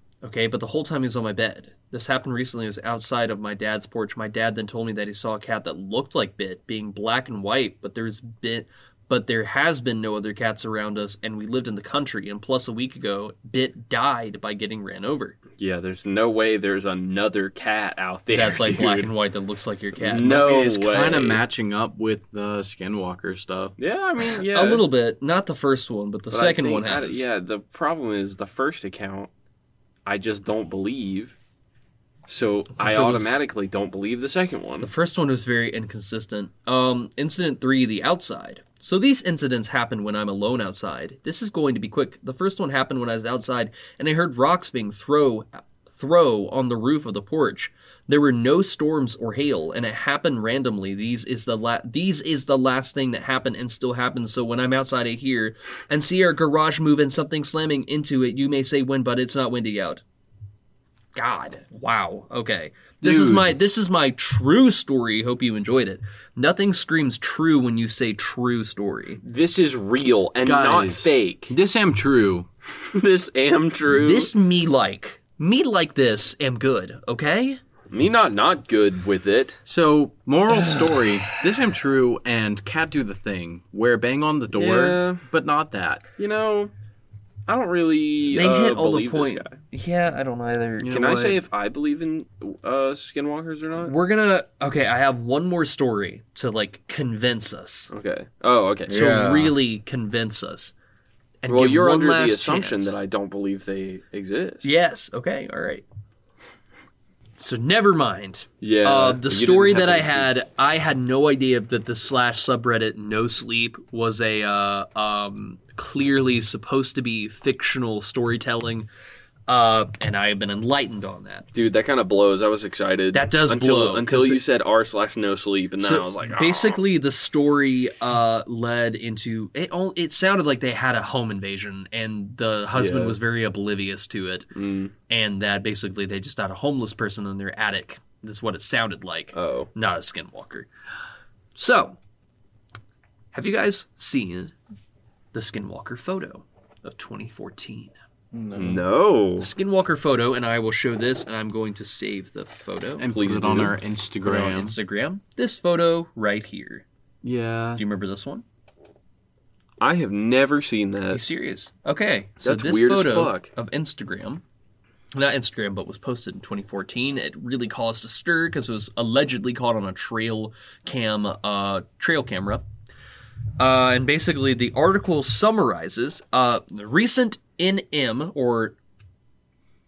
Okay, but the whole time he was on my bed. This happened recently. It was outside of my dad's porch. My dad then told me that he saw a cat that looked like Bit, being black and white. But there's bit, but there has been no other cats around us, and we lived in the country. And plus, a week ago, Bit died by getting ran over. Yeah, there's no way there's another cat out there. That's like dude. black and white that looks like your cat. No I mean, it's way. kind of matching up with the Skinwalker stuff. Yeah, I mean, yeah. A little bit, not the first one, but the But I second think one that- has. yeah, the problem is the first account, I just don't believe. So I So it's- automatically don't believe the second one. The first one was very inconsistent. Um, incident three, the outside. So these incidents happen when I'm alone outside. This is going to be quick. The first one happened when I was outside and I heard rocks being throw throw on the roof of the porch. There were no storms or hail, and it happened randomly. These is the la- these is the last thing that happened and still happens. So when I'm outside, I hear and see our garage move and something slamming into it. You may say wind, but it's not windy out. God. Wow. Okay. This is Dude. my this is my true story. Hope you enjoyed it. Nothing screams true when you say true story. This is real and not Guys. fake. This am true. this am true. This me like me like this am good. Okay. me not not good with it. So, moral story, this am true and cat do the thing where bang on the door, Yeah. but not that. You know, I don't really. They uh, hit all the believe this point. guy. Yeah, I don't either. Can I say if I believe in uh, skinwalkers or not? We're gonna okay. I have one more story to like convince us Okay. Oh, okay. to really convince us. And well, give you're one under the last assumption chance. that I don't believe they exist. Yes. Okay. All right. So never mind. Yeah, Uh, you the didn't story have that to I do- had, I had no idea that the slash subreddit No Sleep was a uh, um, clearly supposed to be fictional storytelling, uh, and I have been enlightened on that. Dude, that kind of blows. I was excited. That does until, blow, Until 'cause you it- said r slash no sleep, and then So I was like, "Ah." basically, the story uh, led into it. All, it sounded like they had a home invasion, and the husband Yeah. was very oblivious to it, Mm. and that basically they just had a homeless person in their attic. That's what it sounded like, Oh, not a skinwalker. So, have you guys seen the skinwalker photo of 2014? mm. Mm. no. Skinwalker photo, and I will show this, and I'm going to save the photo And Please put it on do. our Put it on Instagram. Instagram. This photo right here. yeah. Do you remember this one? I have never seen Are you that. serious? Okay, so That's this weird as photo fuck. of Instagram, not Instagram, but was posted in 2014. It really caused a stir because it was allegedly caught on a trail cam, uh, trail camera. Uh, and basically, the article summarizes uh, the recent NM or